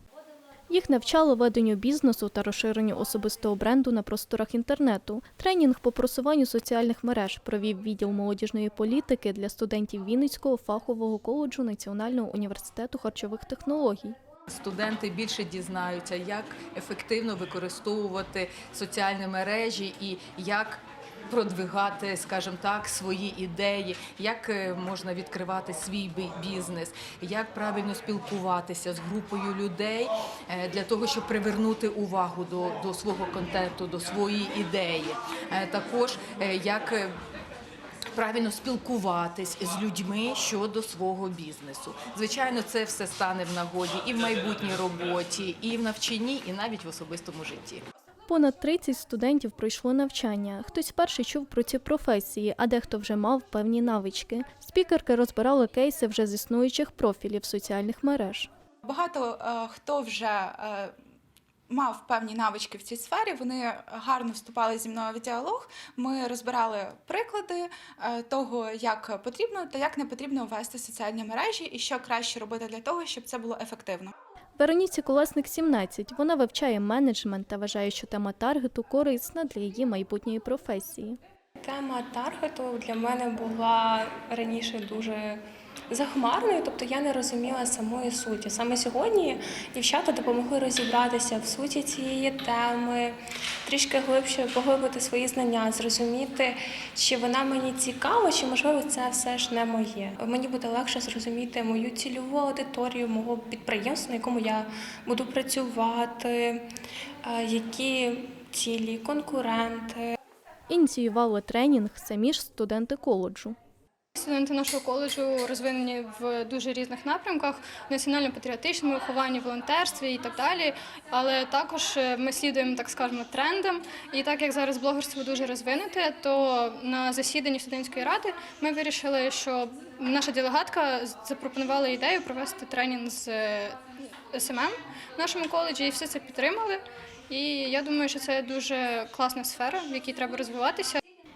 Їх навчали веденню бізнесу та розширенню особистого бренду на просторах інтернету. Тренінг по просуванню соціальних мереж провів відділ молодіжної політики для студентів Вінницького фахового коледжу Національного університету харчових технологій. Студенти більше дізнаються, як ефективно використовувати соціальні мережі і як продвигати, скажімо так, свої ідеї, як е, можна відкривати свій бізнес, як правильно спілкуватися з групою людей е, для того, щоб привернути увагу до, до свого контенту, до своєї ідеї. Е, Також як правильно спілкуватись з людьми щодо свого бізнесу. Звичайно, це все стане в нагоді і в майбутній роботі, і в навчанні, і навіть в особистому житті. Понад 30 студентів пройшло навчання. Хтось перший чув про ці професії, а дехто вже мав певні навички. Спікерки розбирали кейси вже з існуючих профілів соціальних мереж. Багато е, хто вже е, мав певні навички в цій сфері. Вони гарно вступали зі мною в діалог. Ми розбирали приклади е, того, як потрібно та як не потрібно ввести соціальні мережі, і що краще робити для того, щоб це було ефективно. Вероніці Колесник 17. Вона вивчає менеджмент та вважає, що тема таргету корисна для її майбутньої професії. Тема таргету для мене була раніше дуже захмарною, тобто я не розуміла самої суті. Саме сьогодні дівчата допомогли розібратися в суті цієї теми, трішки глибше поглибити свої знання, зрозуміти, чи вона мені цікава, чи можливо це все ж не моє. Мені буде легше зрозуміти мою цільову аудиторію, мого підприємства, на якому я буду працювати, е, які цілі, конкуренти. Ініціювали тренінг самі ж студенти коледжу. Студенти нашого коледжу розвинені в дуже різних напрямках: національно-патріотичному вихованні, волонтерстві і так далі. Але також е, ми слідуємо, так скажемо, трендам. І так як зараз блогерство дуже розвинуте, то на засіданні студентської ради ми вирішили, що наша делегатка запропонувала ідею провести тренінг з е, СММ в нашому коледжі, і все це підтримали. І я думаю, що це дуже класна сфера, в якій треба розвиватися.